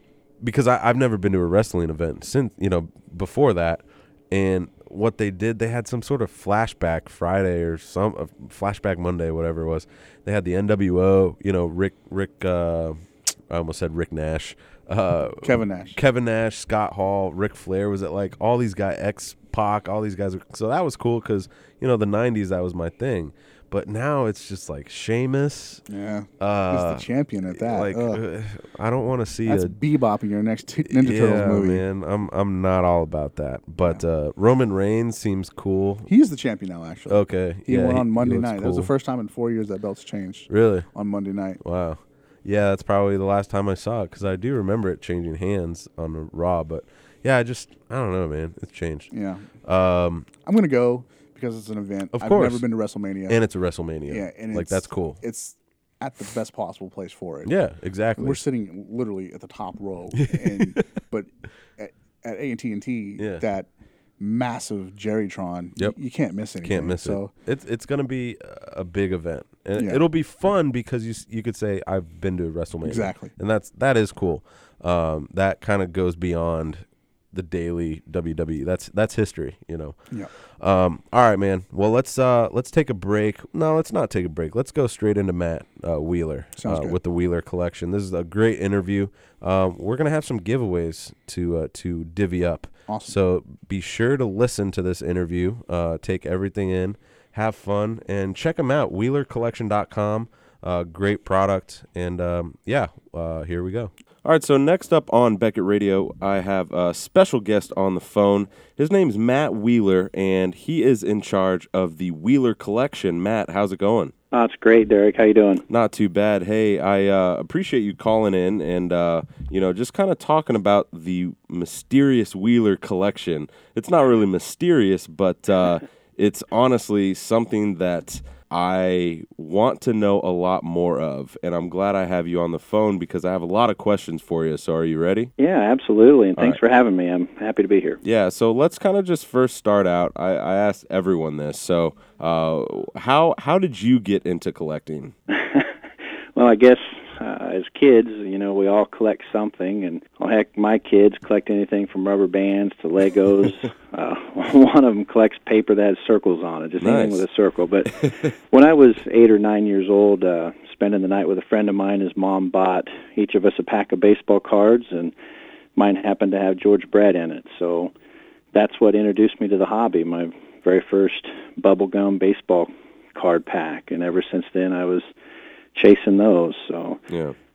because I, I've never been to a wrestling event since you know before that, and what they did, they had some sort of flashback Friday or some uh, flashback Monday, whatever it was. They had the NWO, you know, Rick Rick. Uh, I almost said Rick Nash. Uh, Kevin Nash. Kevin Nash, Scott Hall, Ric Flair was it like all these guys, X Pac, all these guys. were- So that was cool because you know the '90s that was my thing. But now it's just like Sheamus. Yeah. Uh, He's the champion at that. Like Ugh. uh, I don't want to see That's a Bebop in your next t- Ninja Turtles movie. man. I'm I'm not all about that. But uh, Roman Reigns seems cool. He is the champion now, actually. Okay. he Oh, yeah, won on Monday looks night. That was the cool. first time in four years that belt's changed Really? on Monday night. Wow. Yeah, that's probably the last time I saw it because I do remember it changing hands on Raw. But yeah, I just I don't know, man. It's changed. Yeah. Um, I'm going to go because it's an event. Of I've course. never been to WrestleMania. and it's a WrestleMania. yeah, and like it's- that's cool. It's at the best possible place for it. Yeah, exactly. We're sitting literally at the top row, and, but at A and T and T, Yeah. that massive Jerrytron, Yep. you, you can't miss anything. Can't miss so, it. It's it's gonna be a big event, and Yeah. it'll be fun because you s- you could say I've been to a WrestleMania Exactly. and that's that is cool. Um, that kind of goes beyond the daily WWE. That's that's history, you know. Yeah. Um, all right, man. Well, let's uh let's take a break. No, let's not take a break. Let's go straight into Matt uh, Wheeler Sounds uh, good. with the Wheeler Collection. This is a great interview. Um, we're gonna have some giveaways to uh, to divvy up. Awesome. So be sure to listen to this interview, uh, take everything in, have fun, and check them out. WheelerCollection.com. Uh, great product. And um, yeah, uh, here we go. All right, so next up on Beckett Radio, I have a special guest on the phone. His name's Matt Wheeler, and he is in charge of the Wheeler Collection. Matt, how's it going? Oh, it's great, Derek. How you doing? Not too bad. Hey, I uh, appreciate you calling in and uh, you know just kind of talking about the mysterious Wheeler collection. It's not really mysterious, but uh, it's honestly something that I want to know a lot more of, and I'm glad I have you on the phone because I have a lot of questions for you. So, are you ready? Yeah, absolutely. And thanks for having me. I'm happy to be here. Yeah. So let's kind of just first start out. I, I asked everyone this. So, uh, how how did you get into collecting? Well, I guess uh, as kids, you know, we all collect something, and well, heck, my kids collect anything from rubber bands to Legos. uh, one of them collects paper that has circles on it, just anything Nice. with a circle. But when I was eight or nine years old, uh, spending the night with a friend of mine, his mom bought each of us a pack of baseball cards, and mine happened to have George Brett in it. So that's what introduced me to the hobby. My very first bubblegum baseball card pack, and ever since then, I was chasing those. So Yeah.